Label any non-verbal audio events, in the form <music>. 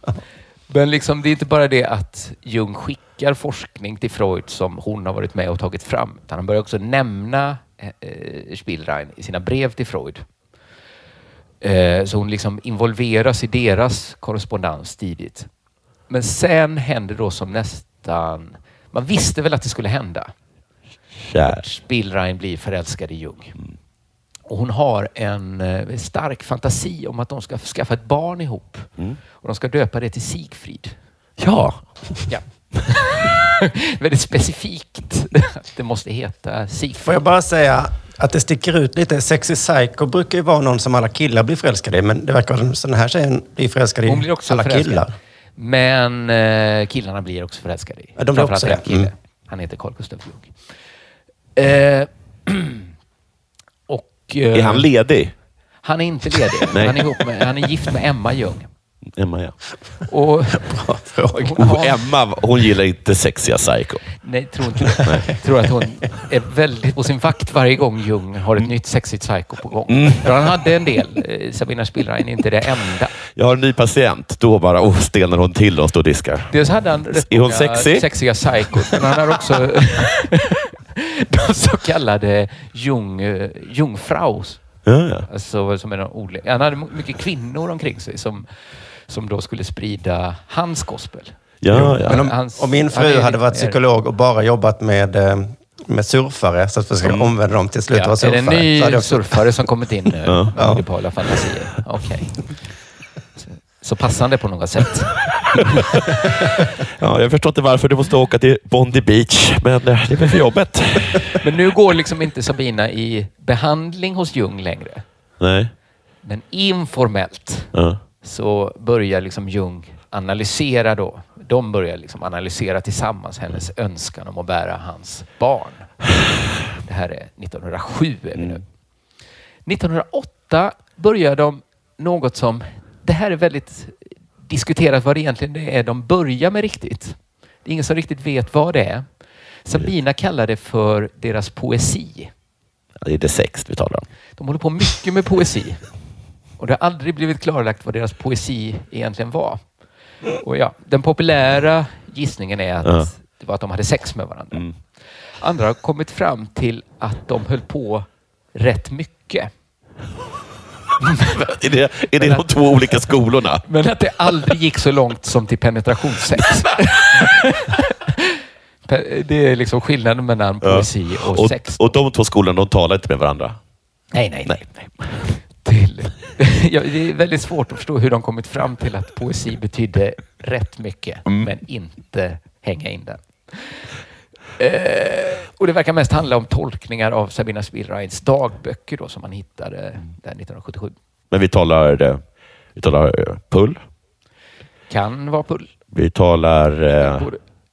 Men liksom, det är inte bara det att Jung skickar forskning till Freud som hon har varit med och tagit fram. Utan han börjar också nämna eh, Spielrein i sina brev till Freud. Eh, så hon liksom involveras i deras korrespondens tidigt. Men sen händer då som nästan... Man visste väl att det skulle hända. Kär. Spielrein blir förälskad i Jung. Och hon har en eh, stark fantasi om att de ska skaffa ett barn ihop. Och de ska döpa det till Sigfrid. Ja. Ja. <laughs> Väldigt specifikt att det måste heta Får Sigfrid. jag bara säga att det sticker ut lite. Sexy Psycho brukar ju vara någon som alla killar blir förälskade i, men det verkar som den här tjejen blir förälskad i Hon blir också alla förälskad. killar. Men eh, killarna blir också förälskade i. Ja, de blir också det. Mm. Han heter Carl Gustaf Jung. Eh, <clears throat> och, eh, Är han ledig? han är inte ledig. <laughs> Nej. han, är ihop med, han är gift med Emma Jung. Emma, ja. Och, hon <laughs> har- Emma, hon gillar inte sexiga psycho. Nej, tror inte det. Jag tror att hon är väldigt på sin vakt varje gång Jung har ett nytt sexigt psycho på gång. Mm. Han hade en del. Eh, Sabina Spielrein är inte det enda. Jag har en ny patient. Då bara oh, stelnar hon till och står och diskar. Dels hade han rätt Är hon många sexig? sexiga psykot, men han har också <laughs> <laughs> de så kallade Jung, Jungfraus. Ja, ja. Alltså, som är Han hade mycket kvinnor omkring sig som, som då skulle sprida hans gospel. Ja, ja. Men om, Hans- om min fru är hade varit psykolog och bara jobbat med, eh, med surfare så att försöka omvända dem till slut Ja, vara är surfare. det en ny surfare som kommit in nu? Ja. Med Oedipala fantasier. Okej. Så, <laughs> så passande på något sätt. <laughs> ja, jag förstår inte varför du måste åka till Bondi Beach, men eh, det är väl för jobbet. <laughs> Men nu går liksom inte Sabina i behandling hos Jung längre. Nej. Men informellt Ja. så börjar liksom Jung analysera då. De börjar liksom analysera tillsammans hennes önskan om att bära hans barn. Det här är 1907 är vi nu. 1908 börjar de något som, det här är väldigt diskuterat vad det egentligen är de börjar med riktigt. Det är ingen som riktigt vet vad det är. Sabina kallar det för deras poesi. Det är det sex vi talar om. De håller på mycket med poesi. Och det har aldrig blivit klarlagt vad deras poesi egentligen var. Och ja, den populära gissningen är att Ja. det var att de hade sex med varandra. Mm. Andra har kommit fram till att de höll på rätt mycket. Är det, är det de två olika skolorna? Men att det aldrig gick så långt som till penetrationssex. <laughs> Pe- det är liksom skillnaden mellan poesi och, och, sex. och de två skolorna, de talar inte med varandra. Nej, nej, nej. nej. Till, <laughs> ja, det är väldigt svårt att förstå hur de kommit fram till att poesi betydde rätt mycket, men inte hänga in den. Eh, och det verkar mest handla om tolkningar av Sabina Spielreins dagböcker då, som man hittade där 1977. Men vi talar, eh, vi talar eh, pull. Kan vara pull. Vi talar... Eh, Både-